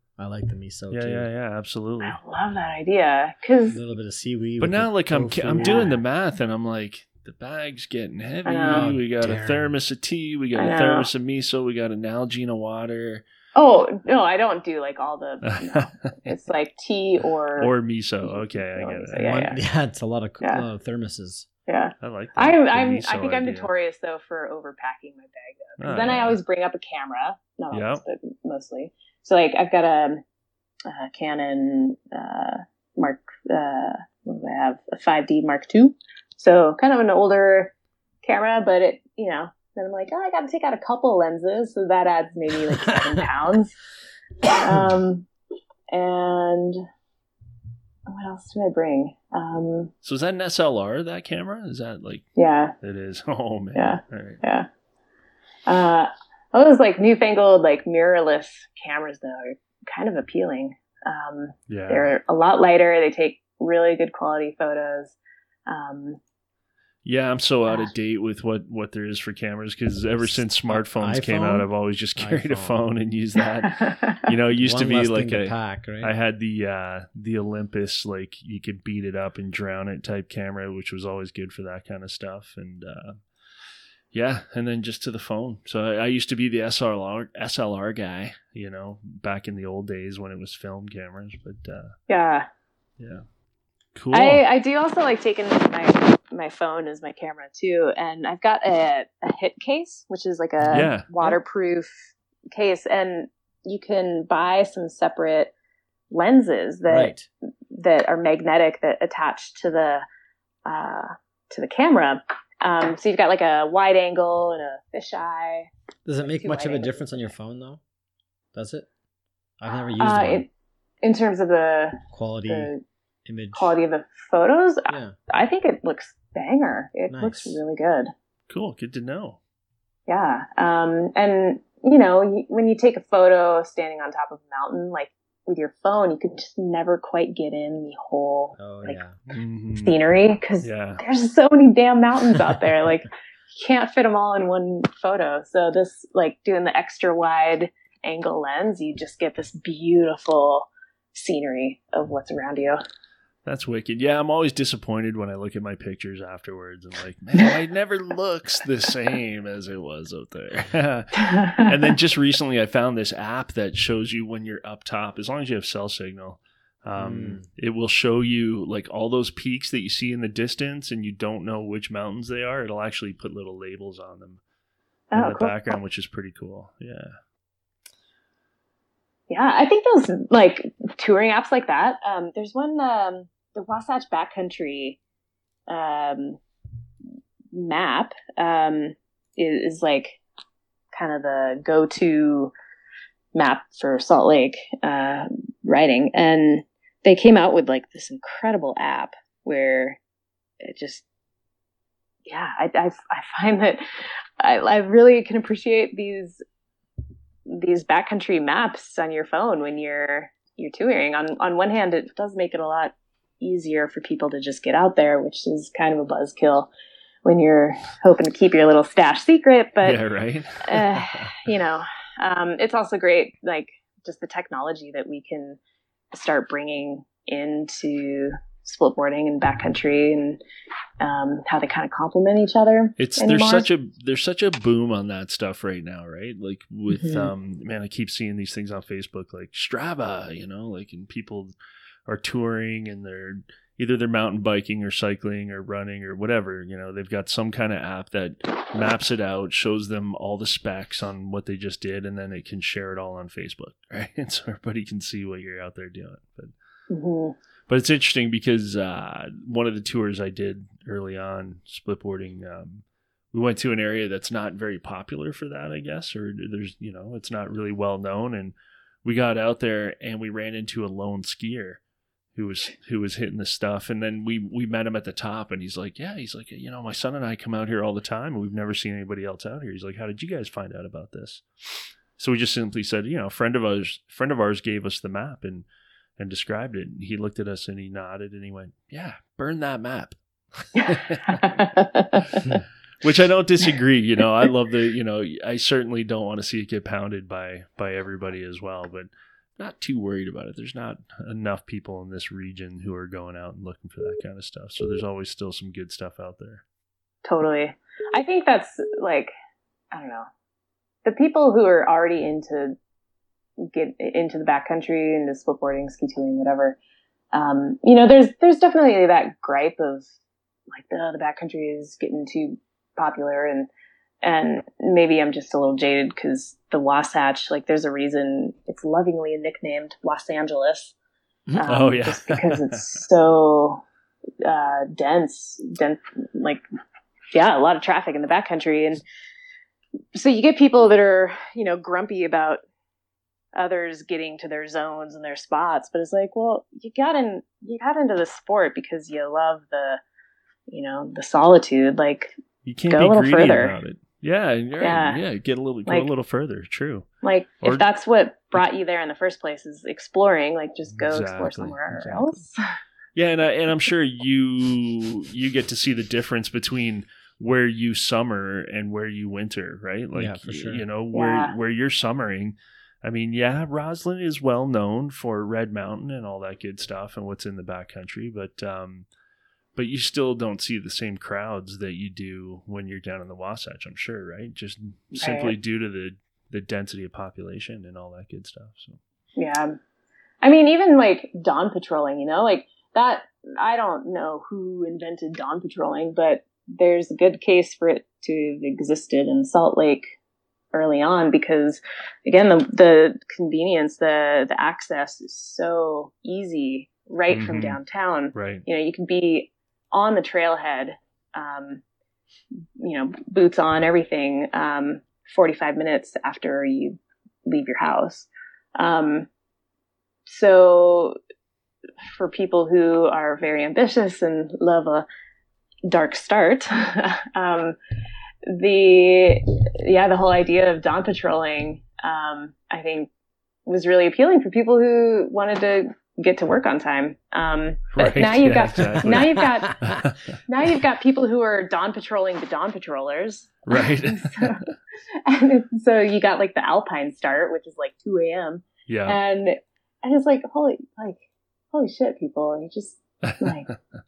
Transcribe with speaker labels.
Speaker 1: I like the miso
Speaker 2: Yeah,
Speaker 1: too.
Speaker 2: yeah, yeah. Absolutely.
Speaker 3: I love that idea because A
Speaker 1: little bit of seaweed.
Speaker 2: But now, like I'm,
Speaker 1: tofu.
Speaker 2: I'm doing the math, and I'm like, the bag's getting heavy.
Speaker 3: Know.
Speaker 2: We got
Speaker 1: Darn.
Speaker 2: a thermos of tea. We got
Speaker 3: I
Speaker 2: a
Speaker 3: know.
Speaker 2: thermos of miso. We got an Nalgene of water.
Speaker 3: oh no, I don't do like all the. No. It's like tea or
Speaker 2: or miso. Okay, I get
Speaker 3: miso,
Speaker 2: it.
Speaker 3: yeah,
Speaker 1: One-
Speaker 3: yeah.
Speaker 1: yeah, it's a lot of,
Speaker 3: Yeah.
Speaker 1: lot of thermoses.
Speaker 3: yeah.
Speaker 2: I like that.
Speaker 3: I'm, I'm, I think I'm
Speaker 2: idea.
Speaker 3: notorious though for overpacking my bag though. 'Cause
Speaker 2: Oh,
Speaker 3: then I always bring up a camera, not
Speaker 2: Yeah.
Speaker 3: always, but mostly. So like I've got a, a Canon uh, Mark, uh, what do I have? A 5D Mark II. So kind of an older camera, but it, you know, then I'm like, oh, I got to take out a couple lenses, so that adds maybe like seven pounds. Um, and what else do I bring? Um,
Speaker 2: So is that an SLR? That camera? Is that like
Speaker 3: yeah,
Speaker 2: it is? Oh man.
Speaker 3: Yeah.
Speaker 2: Right.
Speaker 3: Yeah. Uh, all those like newfangled like mirrorless cameras though are kind of appealing. Um,
Speaker 2: Yeah.
Speaker 3: they're a lot lighter. They take really good quality photos. Um,
Speaker 2: Yeah, I'm so out of date with what what there is for cameras because ever since smartphones came out, I've always just carried a phone and used that. You know, it used to be like
Speaker 1: thing to
Speaker 2: a
Speaker 1: pack, right?
Speaker 2: I had the uh the Olympus like you could beat it up and drown it type camera, which was always good for that kind of stuff. And uh yeah, and then just to the phone. So I, I used to be the SLR SLR guy, you know, back in the old days when it was film cameras. But uh
Speaker 3: yeah.
Speaker 2: yeah, cool.
Speaker 3: I, I do also like taking my my phone as my camera too, and I've got a, a Hitcase, which is like a
Speaker 2: Yeah.
Speaker 3: waterproof case, and you can buy some separate lenses that
Speaker 1: right.
Speaker 3: that are magnetic that attach to the uh, to the camera. Um, so you've got like a wide angle and a fisheye.
Speaker 1: Does it make much of a
Speaker 3: angles.
Speaker 1: difference on your phone though? Does it? I've never used
Speaker 3: Uh,
Speaker 1: one.
Speaker 3: in, in terms of the,
Speaker 1: Quality
Speaker 3: the
Speaker 1: image.
Speaker 3: quality of the photos, I-
Speaker 1: Yeah.
Speaker 3: I think it looks banger. It
Speaker 1: Nice.
Speaker 3: looks really good.
Speaker 2: cool, good to know.
Speaker 3: Yeah. Um, and you know, when you take a photo standing on top of a mountain, like with your phone, you could just never quite get in the whole
Speaker 1: Oh
Speaker 3: like,
Speaker 1: yeah.
Speaker 2: Mhm.
Speaker 3: scenery because
Speaker 2: Yeah.
Speaker 3: there's so many damn mountains out there. like you can't fit them all in one photo. So this, like doing the extra wide angle lens, you just get this beautiful scenery of what's around you.
Speaker 2: That's wicked. Yeah, I'm always disappointed when I look at my pictures afterwards and like, man, it never looks the same as it was out there. and then just recently, I found this app that shows you when you're up top, as long as you have cell signal, um, it will show you like all those peaks that you see in the distance, and you don't know which mountains they are. It'll actually put little labels on them in
Speaker 3: Oh,
Speaker 2: the
Speaker 3: cool.
Speaker 2: background, which is pretty cool. Yeah.
Speaker 3: Yeah, I think those like touring apps like that. Um, there's one, um, the Wasatch Backcountry um, map um, is, is like kind of the go-to map for Salt Lake uh, riding, and they came out with like this incredible app where it just, yeah, I I, I find that I, I really can appreciate these these backcountry maps on your phone when you're you're touring. On on one hand, it does make it a lot easier for people to just get out there, which is kind of a buzzkill when you're hoping to keep your little stash secret. But
Speaker 2: yeah, right.
Speaker 3: uh, you know, um, it's also great, like just the technology that we can start bringing into splitboarding and backcountry and um, how they kind of complement each other.
Speaker 2: It's
Speaker 3: anymore.
Speaker 2: there's such a there's such a boom on that stuff right now, right? Like with
Speaker 3: Mhm.
Speaker 2: um man, I keep seeing these things on Facebook like Strava, you know, like and people are touring and they're either they're mountain biking or cycling or running or whatever, you know, they've got some kind of app that maps it out, shows them all the specs on what they just did and then it can share it all on Facebook, right? And so everybody can see what you're out there doing. But
Speaker 3: Mhm.
Speaker 2: but it's interesting because uh, one of the tours I did early on, splitboarding, um, we went to an area that's not very popular for that, I guess, or there's, you know, it's not really well known. And we got out there and we ran into a lone skier who was who was hitting the stuff. And then we we met him at the top, and he's like, "Yeah, he's like, you know, my son and I come out here all the time, and we've never seen anybody else out here." He's like, "How did you guys find out about this?" So we just simply said, you know, a friend of ours, friend of ours gave us the map and and described it. And he looked at us and he nodded and he went, "Yeah, burn that map." Which I don't disagree. You know, I love the. You know, I certainly don't want to see it get pounded by by everybody as well, but not too worried about it. There's not enough people in this region who are going out and looking for that kind of stuff. So there's always still some good stuff out there.
Speaker 3: totally. I think that's like, I don't know, the people who are already into get into the backcountry, into splitboarding, ski touring, whatever. Um, you know, there's there's definitely that gripe of like the the backcountry is getting too popular, and and maybe I'm just a little jaded because the Wasatch, like, there's a reason it's lovingly nicknamed Los Angeles. um,
Speaker 2: oh yeah,
Speaker 3: just because it's so uh, dense, dense, like yeah, a lot of traffic in the backcountry, and so you get people that are you know grumpy about others getting to their zones and their spots, but it's like, well, you got in, you got into the sport because you love the, you know, the solitude. Like,
Speaker 2: you can't
Speaker 3: go a little further.
Speaker 2: About it. Yeah, you're
Speaker 3: Yeah.
Speaker 2: yeah, get a little go a little further. True.
Speaker 3: like
Speaker 2: Or-
Speaker 3: if that's what brought you there in the first place is exploring, like just go explore somewhere
Speaker 2: exactly.
Speaker 3: else.
Speaker 2: Yeah, and I, and I'm sure you you get to see the difference between where you summer and where you winter, right? Like
Speaker 1: Yeah, for sure.
Speaker 2: you know where
Speaker 3: Yeah.
Speaker 2: where you're summering. I mean, yeah, Rossland is well known for Red Mountain and all that good stuff and what's in the backcountry, but um, but you still don't see the same crowds that you do when you're down in the Wasatch. I'm sure, right? Just simply
Speaker 3: Right.
Speaker 2: due to the the density of population and all that good stuff. So
Speaker 3: Yeah. I mean, even like dawn patrolling, you know, like that, I don't know who invented dawn patrolling, but there's a good case for it to have existed in Salt Lake early on because again, the, the convenience, the, the access is so easy right from
Speaker 2: Mhm.
Speaker 3: downtown.
Speaker 2: right,
Speaker 3: You know, you can be on the trailhead, um, you know, boots on, everything, um, 45 minutes after you leave your house. Um, so for people who are very ambitious and love a dark start, um, the, yeah, the whole idea of dawn patrolling, um, I think was really appealing for people who wanted to get to work on time. Um, but
Speaker 2: right.
Speaker 3: now you've
Speaker 2: Yeah,
Speaker 3: got,
Speaker 2: exactly.
Speaker 3: now you've got now you've got people who are dawn patrolling the dawn patrollers.
Speaker 2: right.
Speaker 3: so, and so you got like the Alpine start, which is like 2 a.m.
Speaker 2: yeah.
Speaker 3: And and it's like holy like holy shit, people! And You just like